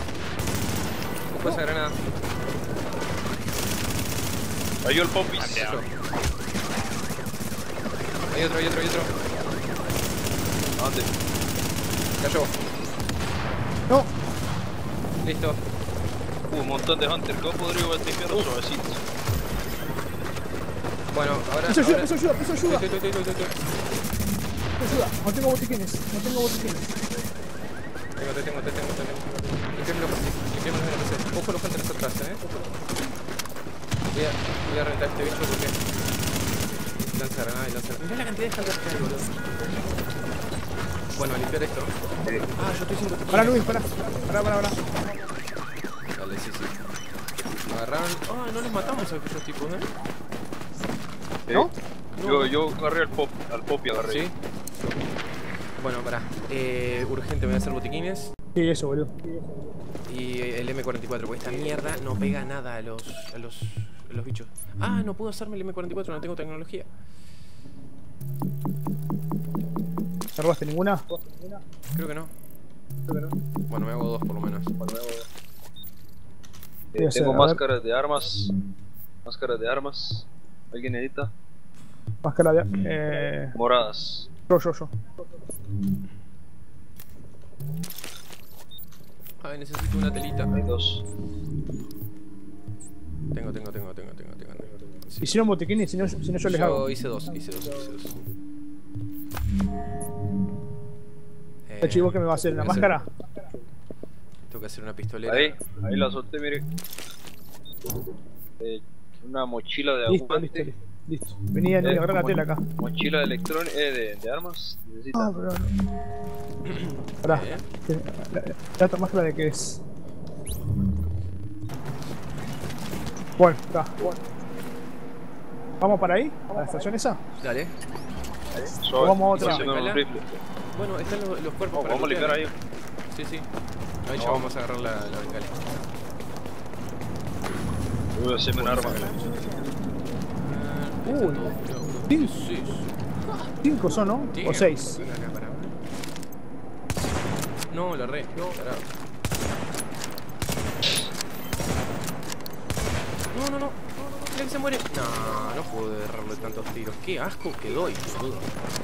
Busco esa granada. Cayó el popis. Hay otro, hay otro, hay otro. ¿Dónde? Cayó. No. Listo. Uh, un montón de hunters. ¿Cómo podría batear suavecito? Bueno, ahora. Piso ayuda, ahora- piso ayuda, piso ayuda. Estoy, estoy, estoy, estoy, estoy. Piso ayuda. No tengo botiquines, no tengo botiquines. Tengo, te tengo, te tengo, te tengo. Limpiame los limpiame los NPC. Ojo los hunters atrás, eh. Voy a, voy a reventar este bicho porque. Lanza granada y lanza granada. Mirá la cantidad de hunters que hay, boludo. Bueno, a limpiar esto. Ah, yo estoy sin botiquines. Pará, Luis, pará. Pará, pará, pará. Dale, sí, sí. Agarraron. Ah, no los matamos a aquellos tipos, eh. ¿No? Yo, yo agarré al pop, al pop y agarré. Sí. Bueno, pará. Eh, urgente, voy a hacer botiquines. Sí, eso, boludo. Y el M44, porque esta mierda no pega nada a los, a los, a los bichos. Ah, no puedo hacerme el M44, no tengo tecnología. ¿No robaste ninguna? Creo que no. Bueno, me hago dos por lo menos. Eh, Voy a hacer, tengo a ver. máscaras de armas. Máscaras de armas. ¿Alguien necesita? Máscara de... Eh... Moradas. Yo, yo, yo. Ay, necesito una telita. Hay dos. Tengo, tengo, tengo, tengo, tengo, tengo. tengo. Sí. Hicieron botiquines, si no, si no yo les hago. hice dos, hice dos, hice dos. El chivo que me va a hacer la voy a hacer- máscara. Tengo que hacer una pistolera. Ahí, ahí la solté, mire. Eh, una mochila de Listo, listo, agujante. listo. Listo. Venía, venía, Eh, agarra la tela acá. Mochila de electrón, eh, de, de armas. Necesita. Ah, pero no. Pará. Eh, La, la- máscara de qué es. Bueno, está. ¿Vamos para ahí? ¿A la estación esa? Dale. Suave. vamos a otra. Bueno, están los, los cuerpos Oh, para vamos a limpiar ahí. Sí, sí. Ahí ya vamos a agarrar la, la bengala. Voy a hacerme un arma. Ah, Uh, está todo. sí. Cinco son, ¿no? Damn. O seis. Ven acá, pará. No, la re. Pará. No, no, no. Mira que se muere. No, no puedo derrarle tantos tiros. Qué asco que doy, boludo.